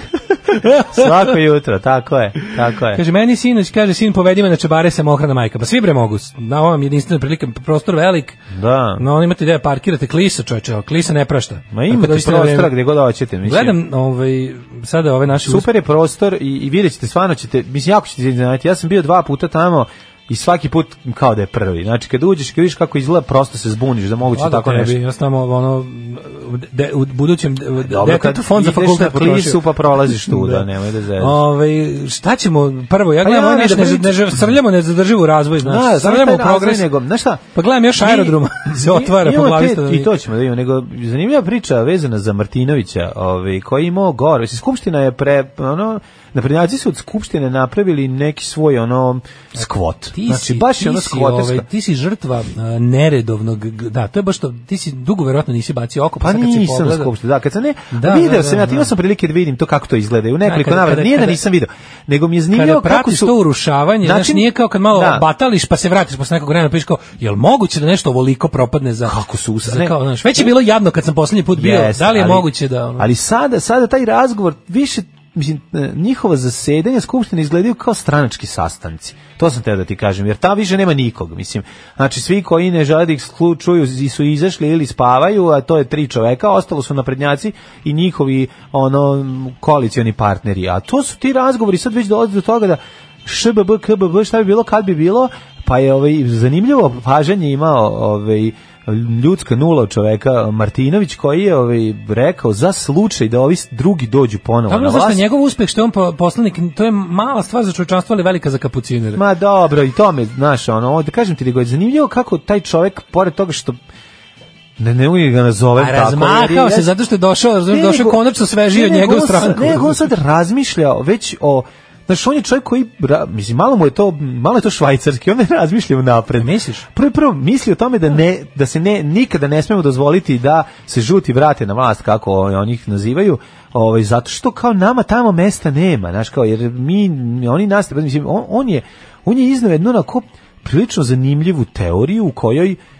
Svako jutro, tako je, tako je. Kaže, meni sinoć, kaže, sin povedi me na čebare sam ohrana majka. Pa svi bre mogu, na ovom jedinstvena prilika, prostor velik, Da. no on imate ideja, parkirate klisa, čoveče, evo, klisa ne prašta. Ma Tako ima da dođite na prostora vreme. gdje god hoćete, mislim. Gledam, ovaj, sada ove naše... Super je prostor i, i vidjet ćete, stvarno ćete, mislim, jako ćete se iznenaditi. Ja sam bio dva puta tamo i svaki put kao da je prvi. Znači, kad uđeš, kad vidiš kako izgleda, prosto se zbuniš da moguće Hvala tako tebi, nešto. Ja sam tamo, ono, de, u budućem de, detetu fond za ideš fakultet na klisu pa prolaziš tu, da, nemoj da zezaš. Ove, šta ćemo, prvo, ja Pa gledam, ja ja, vidim naš, da ne, ne, pričam. ne, srljamo nezadrživu razvoj, znači, Da, samo srljamo taj u progres, razvoj, nego, znaš šta? pa gledam još Mi- aerodroma, se mi- otvara po imamo glavi te- I stanovnika. to ćemo da imamo, nego zanimljiva priča vezana za Martinovića, ovaj, koji je imao gore. Mislim, Skupština je pre, ono, naprednjaci su od Skupštine napravili neki svoj, ono, skvot. ti Znači, si, baš je ti ono si, skvoterska. ovaj, ti si žrtva a, neredovnog, g- da, to je baš to, ti si dugo verovatno nisi bacio oko, pa, Pa sad kad si nisam pogledao- skupšte, da, kad sam ne, Da, video da, da, sam ja, da. imao sam prilike da vidim to kako to izgleda, i u nekoliko kada- navrata, kada- nije da kada- nisam video, nego mi je kada zanimljivo kako pratiš su... to urušavanje, znaš, Način- nije kao kad malo Da. batališ pa se vratiš posle nekog vremena pa viš kao, jel moguće da nešto ovoliko propadne za... Kako su usa- za ne. kao, znaš, već je bilo jadno kad sam poslednji put bio, Jeste, da li je ali- moguće da... Ono, Ali sada, sada taj razgovor više mislim e, njihova zasedanja skupštine izgledaju kao stranački sastanci. To sam teo da ti kažem, jer tam više nema nikog, mislim. Znači svi koji ne žele da ih slu- čuju i su izašli ili spavaju, a to je tri čoveka, ostalo su naprednjaci i njihovi ono koalicioni partneri. A to su ti razgovori sad već dolazi do toga da ŠBB, KBB, šta bi bilo kad bi bilo, pa je ovaj, zanimljivo pažanje imao ovaj, ljudska nula od čoveka Martinović koji je ovaj, rekao za slučaj da ovi drugi dođu ponovo na Dobro, zašto vlast. njegov uspeh što je on po- poslanik, to je mala stvar za čovječanstvo, ali velika za kapucinere. Ma dobro, i to me, znaš, ono, da kažem ti da je zanimljivo kako taj čovek, pored toga što ne, ne mogu ga nazovem A tako. jer razmakao je- se zato što je došao, razumiješ, Ne, došao je nego- konačno svežiji ne, od nego njega u on sad- stranku. Ne, nego on sad razmišljao već o Znaš, on je čovjek koji, ra- mislim, malo mu je to, malo je to švajcarski, on ne razmišlja unapred. Misliš? Prvo, prvo misli o tome da, ne, da se ne, nikada ne smemo dozvoliti da se žuti vrate na vlast, kako ovaj, oni ih nazivaju, ovaj, zato što kao nama tamo mesta nema, znaš, kao, jer mi, oni nas, mislim, on, on je, on je iznao jednu onako prilično zanimljivu teoriju u kojoj e,